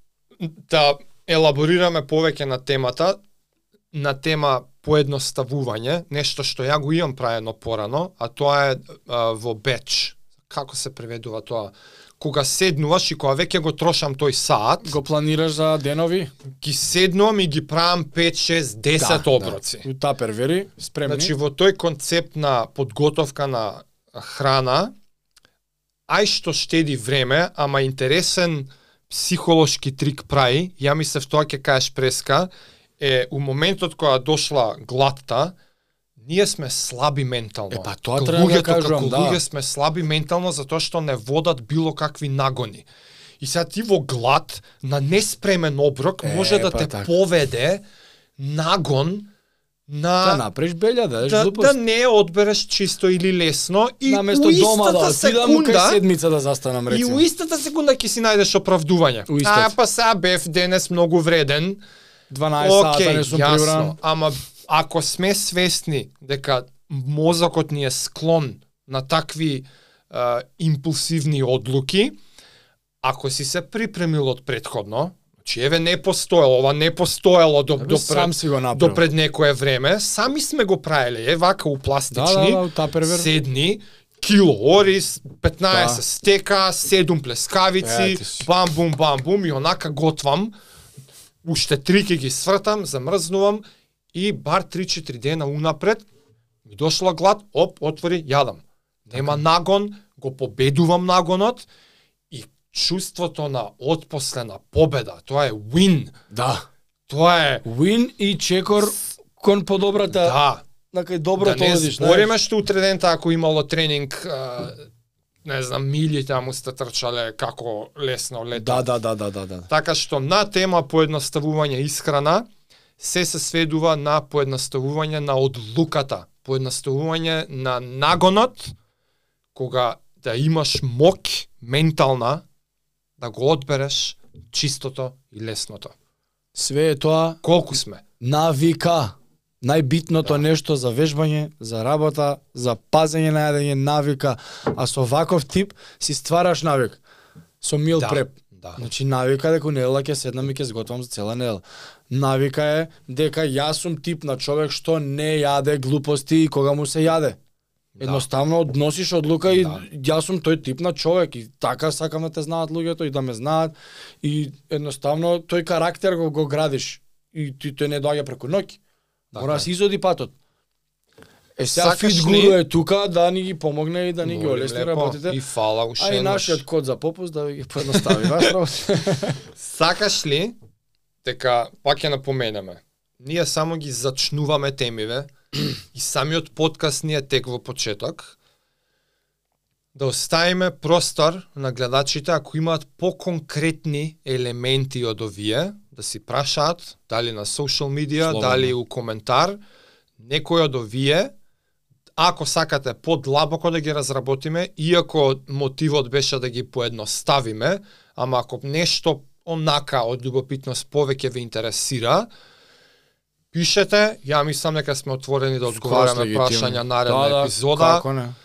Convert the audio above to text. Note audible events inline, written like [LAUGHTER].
да елаборираме повеќе на темата, на тема поедноставување, нешто што ја го имам праено порано, а тоа е а, во беч. Како се преведува тоа? Кога седнуваш и кога веќе го трошам тој саат, Го планираш за денови? ги седнувам и ги правам 5, 6, 10 оброци. Да. У тапервери, спремни. Значи во тој концепт на подготовка на храна, ај што штеди време, ама интересен психолошки трик прави, ја мислев тоа ќе кажеш преска, е у моментот кога дошла гладта, ние сме слаби ментално. Е, па тоа треба да кажувам, како да. луѓе сме слаби ментално затоа што не водат било какви нагони. И сега ти во глад на неспремен оброк Е, може да па те така. поведе нагон на Да направиш белја, да да, глупост. да не одбереш чисто или лесно и Наместо у дома да отидам, кај седмица да застанам, и рецимо. у истата секунда ќе си најдеш оправдување. А па сега бев денес многу вреден. 12 сата Океј, не сум јасно, прибран. ама ако сме свесни дека мозокот ни е склон на такви а, импулсивни одлуки, ако си се припремил од предходно, значи еве не постоело, ова не постоело до, до, сам пред, си го направил. до пред некое време, сами сме го правеле, е вака у Да, пластични, да, да, тапервер. седни, кило ориз, 15 Да. стека, 7 плескавици, си. бам бум бам бум и онака готвам. Уште три ќе ги свртам, замрзнувам и бар 3-4 дена унапред ми дошла глад, оп, отвори, јадам. Нема нагон, го победувам нагонот чувството на отпослена победа, тоа е win. Да. Тоа е Win и чекор кон подобрата, да, на кај добро да тоа не одиш, што утре дента ако имало тренинг а, не знам, мили таму сте трчале како лесно лето. Да, да, да, да, да, да. Така што на тема поедноставување исхрана се се сведува на поедноставување на одлуката, поедноставување на нагонот кога да имаш моќ ментална да го одбереш чистото и лесното. Све е тоа Колку сме? навика. Најбитното Да. нешто за вежбање, за работа, за пазење на јадење, навика. А со ваков тип си ствараш навик. Со мил Да, преп. да. Значи навика дека недела ќе седнам и ќе сготвам за цела недела. Навика е дека јас сум тип на човек што не јаде глупости и кога му се јаде. Едноставно односиш одлука и Да. јас сум тој тип на човек и така сакам да те знаат луѓето и да ме знаат и едноставно тој карактер го, го градиш и ти тој не доаѓа преку ноќ. Така Мора да се изоди патот. Е сега Сакаш Гуру е тука да ни ги помогне и да ни ги олесни работите. И фала уште А и нашиот код за попуст да ви ги поедностави ваш. [LAUGHS] Сакаш ли дека пак ќе напоменеме. Ние само ги зачнуваме темиве и самиот подкаст ни е тек во почеток. Да оставиме простор на гледачите ако имаат поконкретни елементи од овие, да си прашаат дали на социјал медија, дали у коментар, некој од овие ако сакате подлабоко да ги разработиме, иако мотивот беше да ги поедноставиме, ама ако нешто онака од љубопитност повеќе ве интересира, пишете, ја мислам дека сме отворени да одговараме прашања наредна да, епизода, Да, како не?